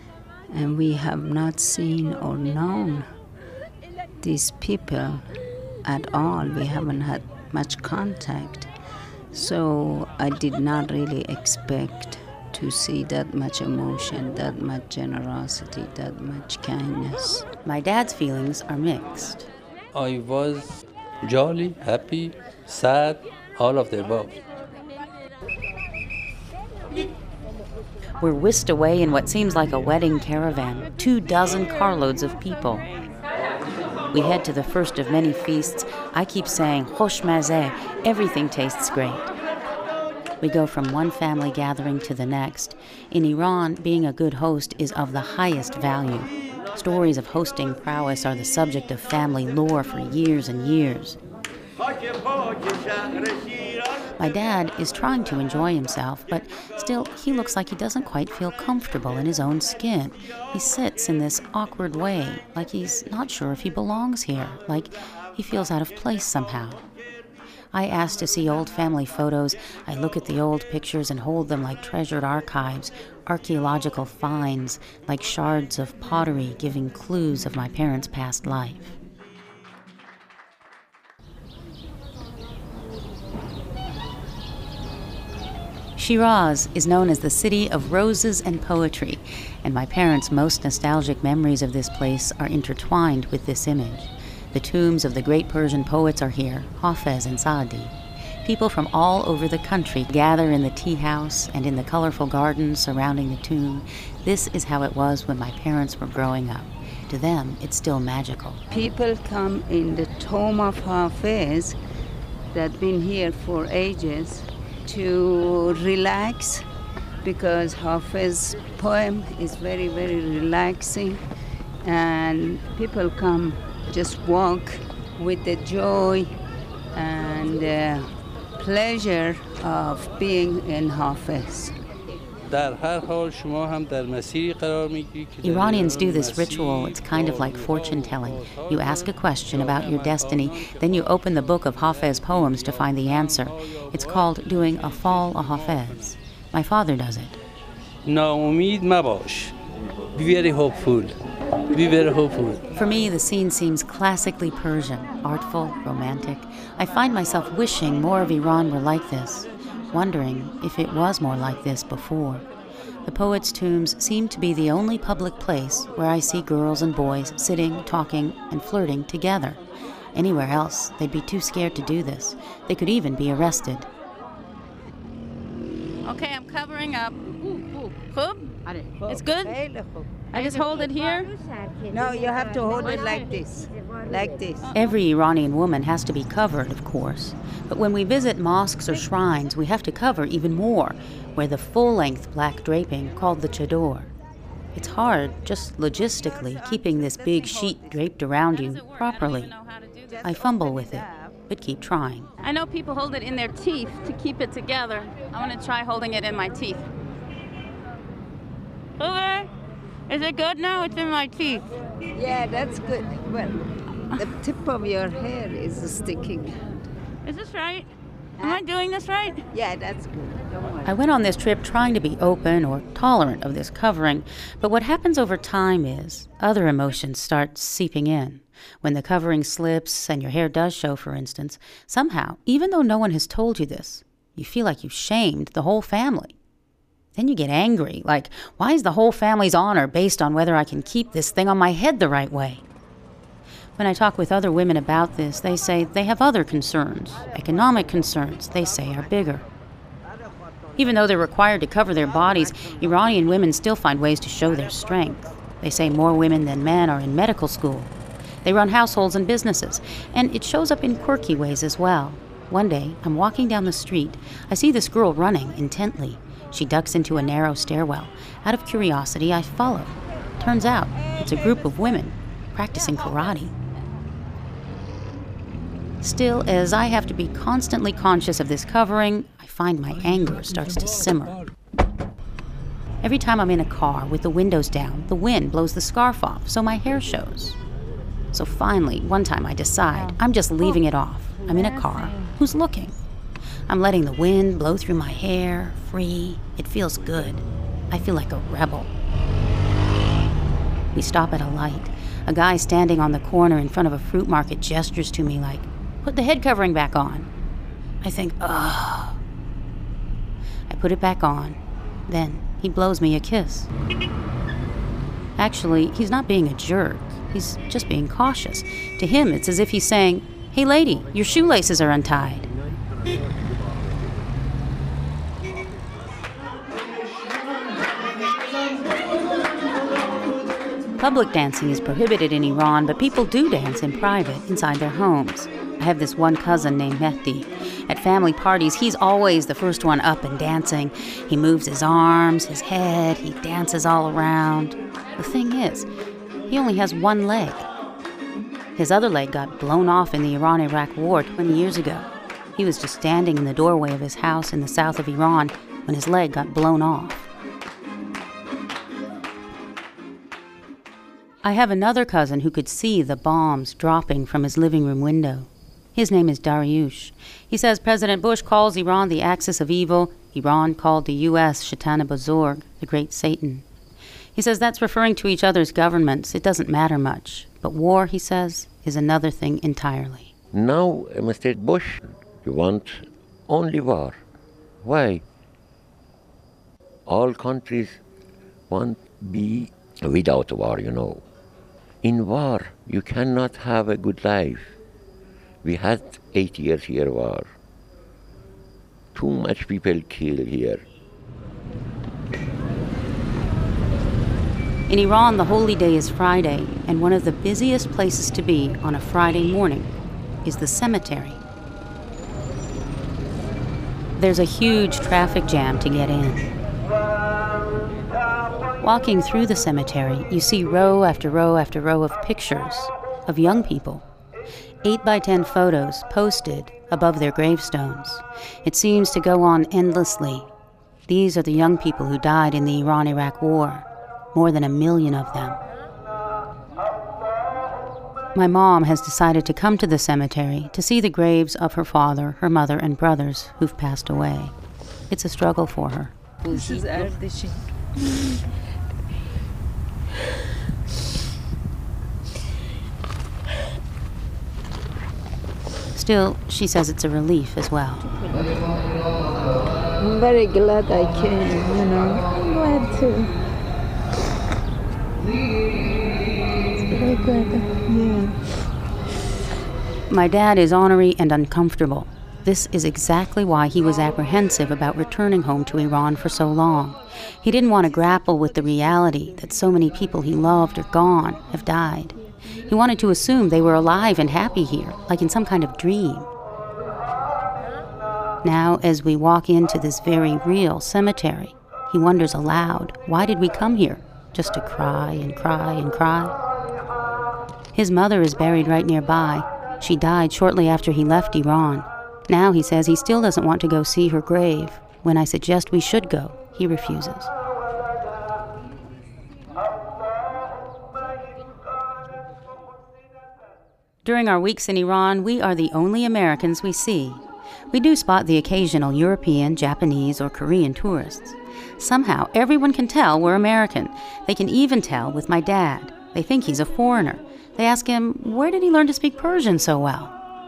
and we have not seen or known these people at all. We haven't had much contact. So I did not really expect to see that much emotion, that much generosity, that much kindness. My dad's feelings are mixed. I was jolly, happy, sad, all of the above. We're whisked away in what seems like a wedding caravan, two dozen carloads of people. We head to the first of many feasts. I keep saying, Hosh mazeh, everything tastes great. We go from one family gathering to the next. In Iran, being a good host is of the highest value. Stories of hosting prowess are the subject of family lore for years and years. My dad is trying to enjoy himself, but still, he looks like he doesn't quite feel comfortable in his own skin. He sits in this awkward way, like he's not sure if he belongs here, like he feels out of place somehow. I ask to see old family photos. I look at the old pictures and hold them like treasured archives, archaeological finds, like shards of pottery giving clues of my parents' past life. Shiraz is known as the city of roses and poetry, and my parents' most nostalgic memories of this place are intertwined with this image. The tombs of the great Persian poets are here, Hafez and Saadi. People from all over the country gather in the tea house and in the colorful gardens surrounding the tomb. This is how it was when my parents were growing up. To them, it's still magical. People come in the tomb of Hafez that have been here for ages to relax because Hafez's poem is very, very relaxing and people come just walk with the joy and uh, pleasure of being in Hafez. Iranians do this ritual. It's kind of like fortune telling. You ask a question about your destiny, then you open the book of Hafez poems to find the answer. It's called doing a fall a Hafez. My father does it. Be very hopeful. Be very hopeful. For me, the scene seems classically Persian, artful, romantic. I find myself wishing more of Iran were like this wondering if it was more like this before. The poets' tombs seem to be the only public place where I see girls and boys sitting, talking, and flirting together. Anywhere else, they'd be too scared to do this. They could even be arrested. Okay, I'm covering up. Hoop? It's good? I just hold it here? No, you have to hold it like this. Like this. Every Iranian woman has to be covered, of course. But when we visit mosques or shrines, we have to cover even more, wear the full length black draping called the chador. It's hard, just logistically, keeping this big sheet draped around you properly. I fumble with it, but keep trying. I know people hold it in their teeth to keep it together. I want to try holding it in my teeth. Okay. Is it good now? It's in my teeth. Yeah, that's good. Well, the tip of your hair is sticking. Is this right? Am I doing this right? Yeah, that's good. I went on this trip trying to be open or tolerant of this covering, but what happens over time is other emotions start seeping in. When the covering slips and your hair does show, for instance, somehow, even though no one has told you this, you feel like you've shamed the whole family. Then you get angry, like, why is the whole family's honor based on whether I can keep this thing on my head the right way? When I talk with other women about this, they say they have other concerns. Economic concerns, they say, are bigger. Even though they're required to cover their bodies, Iranian women still find ways to show their strength. They say more women than men are in medical school. They run households and businesses, and it shows up in quirky ways as well. One day, I'm walking down the street. I see this girl running intently. She ducks into a narrow stairwell. Out of curiosity, I follow. Turns out, it's a group of women practicing karate. Still, as I have to be constantly conscious of this covering, I find my anger starts to simmer. Every time I'm in a car with the windows down, the wind blows the scarf off, so my hair shows. So finally, one time I decide I'm just leaving it off. I'm in a car. Who's looking? I'm letting the wind blow through my hair, free. It feels good. I feel like a rebel. We stop at a light. A guy standing on the corner in front of a fruit market gestures to me like, Put the head covering back on. I think, ugh. I put it back on. Then he blows me a kiss. Actually, he's not being a jerk. He's just being cautious. To him, it's as if he's saying, Hey, lady, your shoelaces are untied. Public dancing is prohibited in Iran, but people do dance in private inside their homes. I have this one cousin named Mehdi. At family parties, he's always the first one up and dancing. He moves his arms, his head, he dances all around. The thing is, he only has one leg. His other leg got blown off in the Iran Iraq War 20 years ago. He was just standing in the doorway of his house in the south of Iran when his leg got blown off. I have another cousin who could see the bombs dropping from his living room window. His name is Dariush. He says President Bush calls Iran the axis of evil. Iran called the U.S. Shatana Bazorg, the great Satan. He says that's referring to each other's governments. It doesn't matter much. But war, he says, is another thing entirely. Now, Mr. Bush, you want only war. Why? All countries want be without war, you know. In war, you cannot have a good life. We had eight years here war. Too much people killed here. In Iran, the holy day is Friday, and one of the busiest places to be on a Friday morning is the cemetery. There's a huge traffic jam to get in. Walking through the cemetery, you see row after row after row of pictures of young people. 8 by 10 photos posted above their gravestones. It seems to go on endlessly. These are the young people who died in the Iran Iraq War, more than a million of them. My mom has decided to come to the cemetery to see the graves of her father, her mother, and brothers who've passed away. It's a struggle for her. This is Ardeshir. Still, she says it's a relief as well. I'm very glad I came, you know. I'm glad too. It's very good. Yeah. My dad is ornery and uncomfortable. This is exactly why he was apprehensive about returning home to Iran for so long. He didn't want to grapple with the reality that so many people he loved are gone, have died. He wanted to assume they were alive and happy here, like in some kind of dream. Now, as we walk into this very real cemetery, he wonders aloud why did we come here? Just to cry and cry and cry? His mother is buried right nearby. She died shortly after he left Iran. Now he says he still doesn't want to go see her grave. When I suggest we should go, he refuses. During our weeks in Iran, we are the only Americans we see. We do spot the occasional European, Japanese, or Korean tourists. Somehow, everyone can tell we're American. They can even tell with my dad. They think he's a foreigner. They ask him, where did he learn to speak Persian so well?